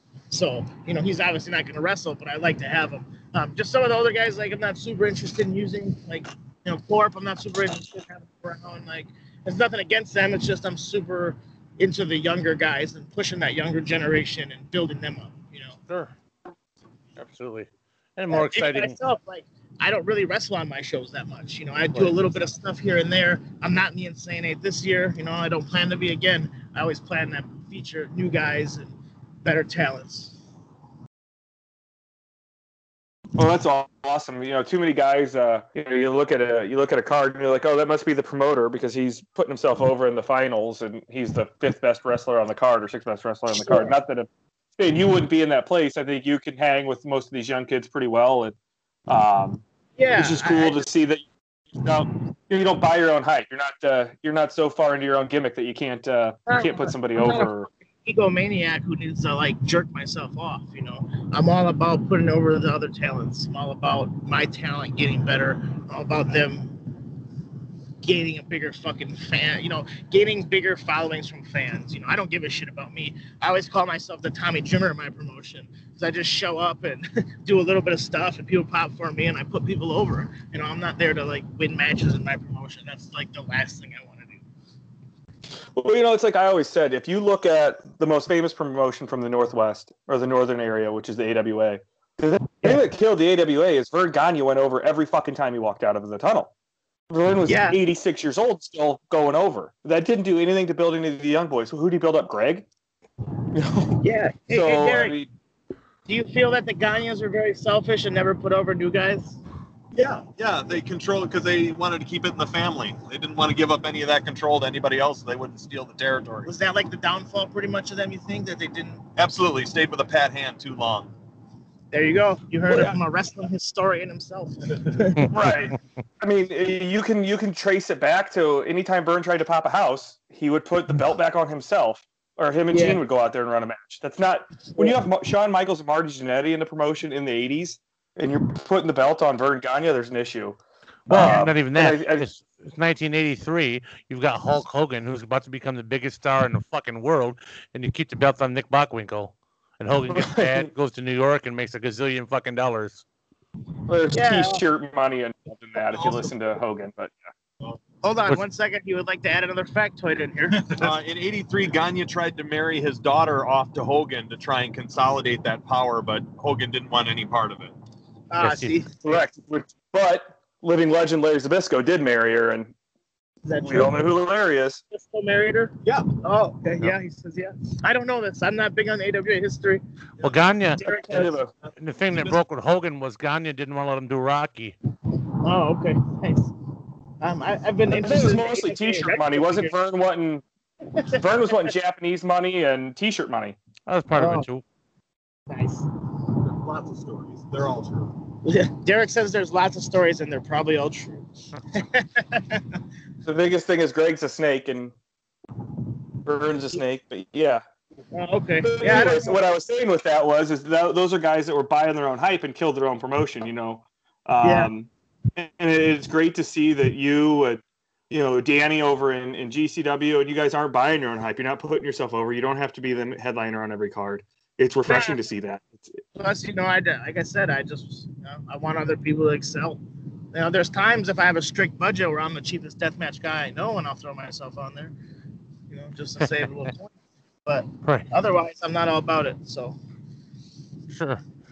So, you know, he's obviously not going to wrestle, but I like to have him. Um, just some of the other guys, like I'm not super interested in using, like you know, Corp. I'm not super interested in having around. Like, there's nothing against them. It's just I'm super into the younger guys and pushing that younger generation and building them up. You know. Sure. Absolutely. And more Even exciting. Myself, like I don't really wrestle on my shows that much. You know, I do a little bit of stuff here and there. I'm not in the Insane Eight this year. You know, I don't plan to be again. I always plan to feature new guys and better talents. Well, that's awesome. You know, too many guys. Uh, you know, you look at a you look at a card and you're like, oh, that must be the promoter because he's putting himself over in the finals and he's the fifth best wrestler on the card or sixth best wrestler on the card. Not that if and you wouldn't be in that place. I think you can hang with most of these young kids pretty well, and um, Yeah, it's just cool I- to see that you don't you don't buy your own hype. You're not uh, you're not so far into your own gimmick that you can't uh, you can't put somebody I'm not a over. Egomaniac who needs to like jerk myself off. You know, I'm all about putting over the other talents. I'm all about my talent getting better. I'm all about them gaining a bigger fucking fan. You know, gaining bigger followings from fans. You know, I don't give a shit about me. I always call myself the Tommy Dreamer of my promotion because I just show up and do a little bit of stuff and people pop for me and I put people over. You know, I'm not there to like win matches in my promotion. That's like the last thing I want. Well, you know, it's like I always said, if you look at the most famous promotion from the Northwest or the Northern area, which is the AWA, The thing that killed the AWA is Vern Gagne went over every fucking time he walked out of the tunnel. Vern was Yeah. 86 years old, still going over. That didn't do anything to build any of the young boys. Who did he build up? Greg. Yeah. So hey, I Derek, mean, do you feel that the Gagnes are very selfish and never put over new guys? Yeah, yeah, they control it because they wanted to keep it in the family. They didn't want to give up any of that control to anybody else. So they wouldn't steal the territory. Was that like the downfall, pretty much, of them? You think that they didn't? Absolutely, stayed with a pat hand too long. There you go. You heard Well, it from a wrestling historian himself. right. I mean, eh, you can you can trace it back to anytime Vern tried to pop a house, he would put the belt back on himself, or him and Yeah. Gene would go out there and run a match. That's not when you have Mo- Shawn Michaels and Marty Jannetty in the promotion in the '80s, and you're putting the belt on Vern Gagne. There's an issue. Well, Uh, not even and that. I- I- it's, it's 1983. You've got Hulk Hogan, who's about to become the biggest star in the fucking world, and you keep the belt on Nick Bockwinkel. And Hogan gets bad, goes to New York, and makes a gazillion fucking dollars. There's Yeah. T-shirt money involved in that if you listen to Hogan, but yeah. Hold on What's- one second. You would like to add another factoid in here? Uh, in '83, Gagne tried to marry his daughter off to Hogan to try and consolidate that power, but Hogan didn't want any part of it. Ah, Yes, see, is correct. But living legend Larry Zbyszko did marry her, and that we true? all know who Larry is. Still married her? Yeah. Oh, okay. Yeah, he says yeah. I don't know this. I'm not big on AWA history. Well, Gagne, Derek has- the thing that broke with Hogan was Gagne didn't want to let him do Rocky. Oh, okay. Nice. Um, I, I've been I think it interested. was in mostly T-shirt That's money. Wasn't figured. Vern wanting? Vern was wanting Japanese money and T-shirt money. That was part of Oh. it too. Nice. Lots of stories. They're all true. Yeah, Derek says there's lots of stories and they're probably all true. The biggest thing is Greg's a snake and Vern's a snake. But yeah. Oh, okay. But Yeah, anyways, don't- what I was saying with that was is that those are guys that were buying their own hype and killed their own promotion. You know. Yeah. Um, And it's great to see that you. Uh, you know, Danny over in, in GCW, and you guys aren't buying your own hype. You're not putting yourself over. You don't have to be the headliner on every card. It's refreshing Yeah. to see that. Plus, you know, I like I said, I just you know, I want other people to excel. You know, there's times if I have a strict budget where I'm the cheapest deathmatch guy I know, and I'll throw myself on there, you know, just to save a little point. But Right. otherwise, I'm not all about it. So Sure.